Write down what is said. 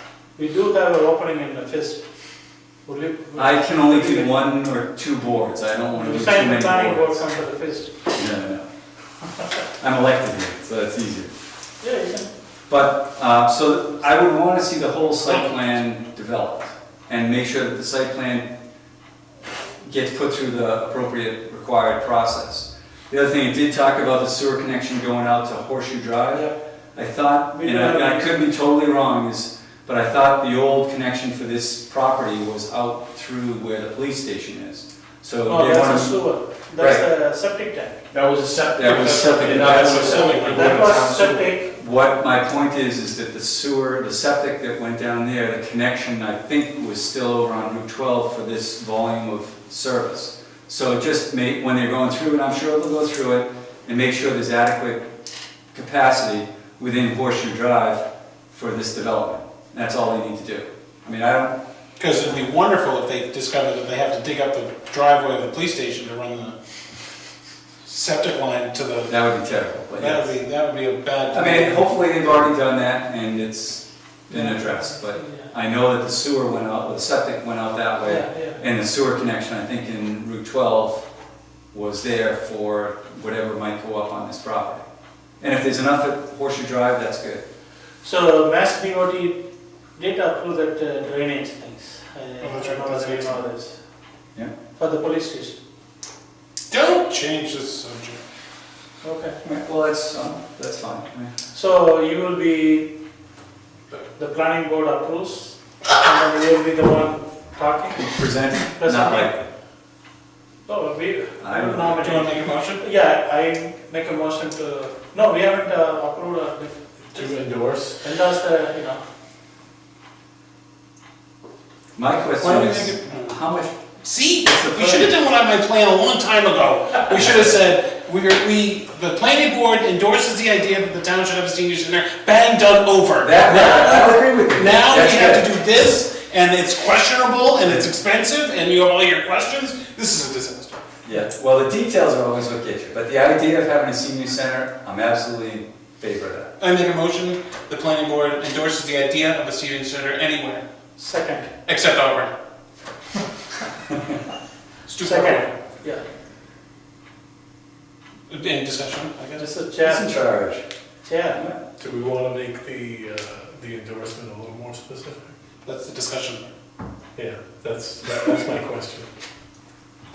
We do have an opening in the FISP. Would you- I can only do one or two boards, I don't want to You do too sign the many planning board, boards. come to the FISP. No, no, no. I'm elected here, so that's easier. Yeah, you can. But, uh, so I would want to see the whole site plan developed and make sure that the site plan gets put through the appropriate required process. The other thing, it did talk about the sewer connection going out to Horseshoe Drive. Yeah. I thought, and I and I could be totally wrong, is, but I thought the old connection for this property was out through where the police station is. So No, they Oh, that's a want to, sewer, that's a septic tank. That was a septic. That was septic. And that was a septic. That was septic, what my point is, is that the sewer, the septic that went down there, the connection, I think, was still over on Route 12 for this volume of service. So just make, when they're going through, and I'm sure they'll go through it, and make sure there's adequate capacity within Horseshoe Drive for this development. That's all they need to do. I mean, I don't, Because it'd be wonderful if they discovered that they have to dig up the driveway of the police station to run the septic line to the, that would be terrible, but that yes. would be, that would be a bad. I mean, hopefully they've already done that and it's been addressed, but I know that the sewer went out, the septic went out that way. yeah, yeah. And the sewer connection, I think in Route 12, was there for whatever might go up on this property. And if there's enough at Horseshoe Drive, that's good. So Mass DOT did approve that uh, drainage things. Uh, I- Oh, that's I right, know that's that you right. know this. Yeah. For the police station, Don't change the subject. okay. Well, that's, um, that's fine. Yeah. So you will be, the planning board approves, and then you will be the one talking? Present, That's not okay. like, Oh, we, I don't- no, Do you want to make a motion? Yeah, I make a motion to, no, we haven't uh, approved, uh, To endorse. and that's the, uh, you know, my Why question do we is, make how much, See, the we should have done what I had planned a long time ago. We should have said, we, are- we, the planning board endorses the idea that the town should have a senior center, bang, done, over. that, I would agree with you. Now we That's have good. to do this, and it's questionable, and it's expensive, and you have all your questions. This is a disaster. Yeah, well, the details are always what get you, but the idea of having a senior center, I'm absolutely in favor of that. I make a motion, the planning board endorses the idea of a senior center anywhere, second, except Auburn. Stupid. second, yeah, Any discussion, I guess? this is Who's chair, in charge? chair. Do we want to make the, uh, the endorsement a little more specific? That's the discussion. Yeah, that's, that- that's my question.